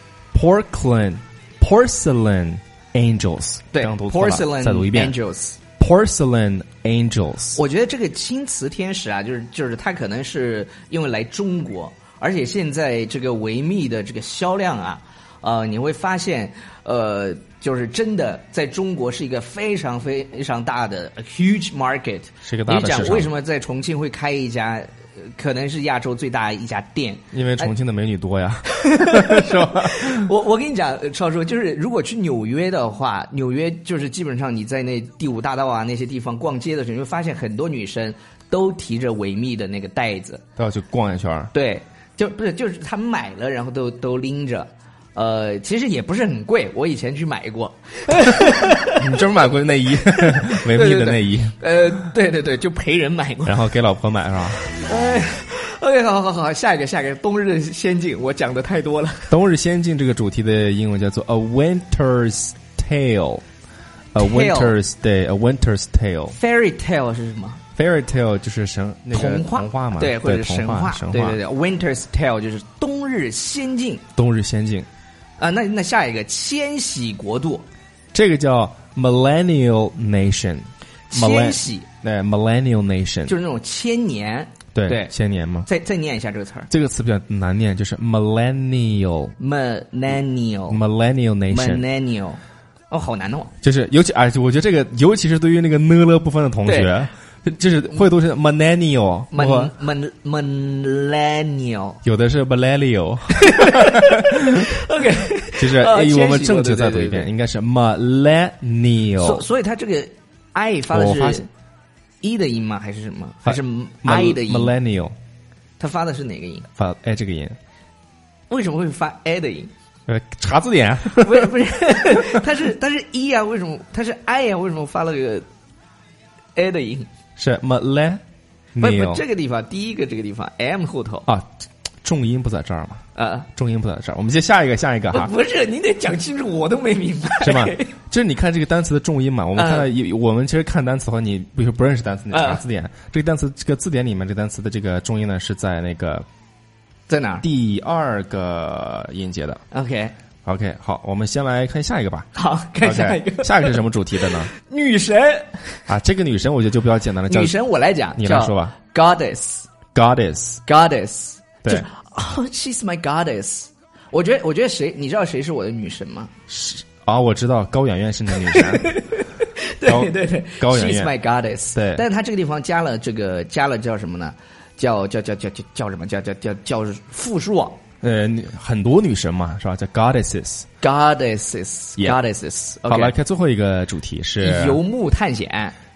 Porcelain Porcelain Angels。对刚刚读错了，Porcelain 再读一遍 Angels。 Porcelain Angels。我觉得这个青瓷天使啊，就是就是它可能是因为来中国，而且现在这个维密的这个销量啊，呃，你会发现，呃，就是真的在中国是一个非常非常大的 a huge market，是一个大的你讲市场为什么在重庆会开一家，呃可能是亚洲最大一家店？因为重庆的美女多呀，哎 是吧？ 我我跟你讲，呃超叔，就是如果去纽约的话，纽约就是基本上你在那第五大道啊那些地方逛街的时候，你会发现很多女生都提着维密的那个袋子，都要去逛一圈儿。对，就不是就是她买了，然后都都拎着。呃，其实也不是很贵，我以前去买过。你专门买过内衣， 维密的内衣，呃， 对对对，就陪人买 过。然后给老婆买是吧？哎，OK，好好好，下一个下一个，冬日仙境，我讲的太多了。冬日仙境这个主题的英文叫做 A Winter's Tale。A Tale winter's day, a winter's tale. Fairy tale 是什么？ Fairy tale 就是神那个童话，童话嘛，对，或者是神神话，神对话对。对，Winter's Tale 就是冬日仙境冬日仙境，啊、那那下一个千禧国度，这个叫 Millennial Nation。千禧对 Millennial Nation，就是那种千年，对对千年嘛。再再念一下这个词儿这个词比较难念，就是 Millennial。 ，millennial Millennial Nation， millennial，哦，好难哦。就是尤其哎，我觉得这个尤其是对于那个呢了部分的同学，就是会读成 Millennial， mon 或 mon millennial，OK，、有的是 Millennial，就 是呃哎千，禧我们正确国再对读对对一遍，对应该是所 Millennial，所以它这个 i 发我的发是现 e 的音吗？还是什么？还是 Mil- i 的音？嗯 Millennial，它发的是哪个音？发哎这个音，为什么会发 i 的音？呃，查字典，不是不 是，他是他是一啊，为什么他是 i 啊？为什么发了个 a 的音？是不不，这 Millennial 个地方第一个这个地方 m 后头啊，重音不在这儿嘛，啊，重音不在这儿，我们接下一个下一个不哈，不是，你得讲清楚，我都没明白，是吗？就是你看这个单词的重音嘛，我们看到有、我们其实看单词的话，你比如说不认识单词，你查嗯字典，这个单词这个字典里面这个单词的这个重音呢是在那个在哪儿第二个音节的， ？OK， OK，好，我们先来看下一个吧。好，看下一个 OK，下一个是什么主题的呢？ 女神，啊，这个女神我觉得就比较简单了，叫女神我来讲，你叫来说吧 Goddess，Goddess， Goddess。对就是哦，She's my Goddess。我觉得，我觉得谁，你知道谁是我的女神吗？啊，我知道高圆圆是你的女 神。高对对对高圆，She's 圆 my goddess。对但是他这个地方加了这个加了叫什么呢？叫叫叫叫叫叫什么？叫叫叫叫复数呃，女很多女神嘛，是吧？叫 goddesses。 goddesses Yeah goddesses。好，来看最后一个主题是游牧探险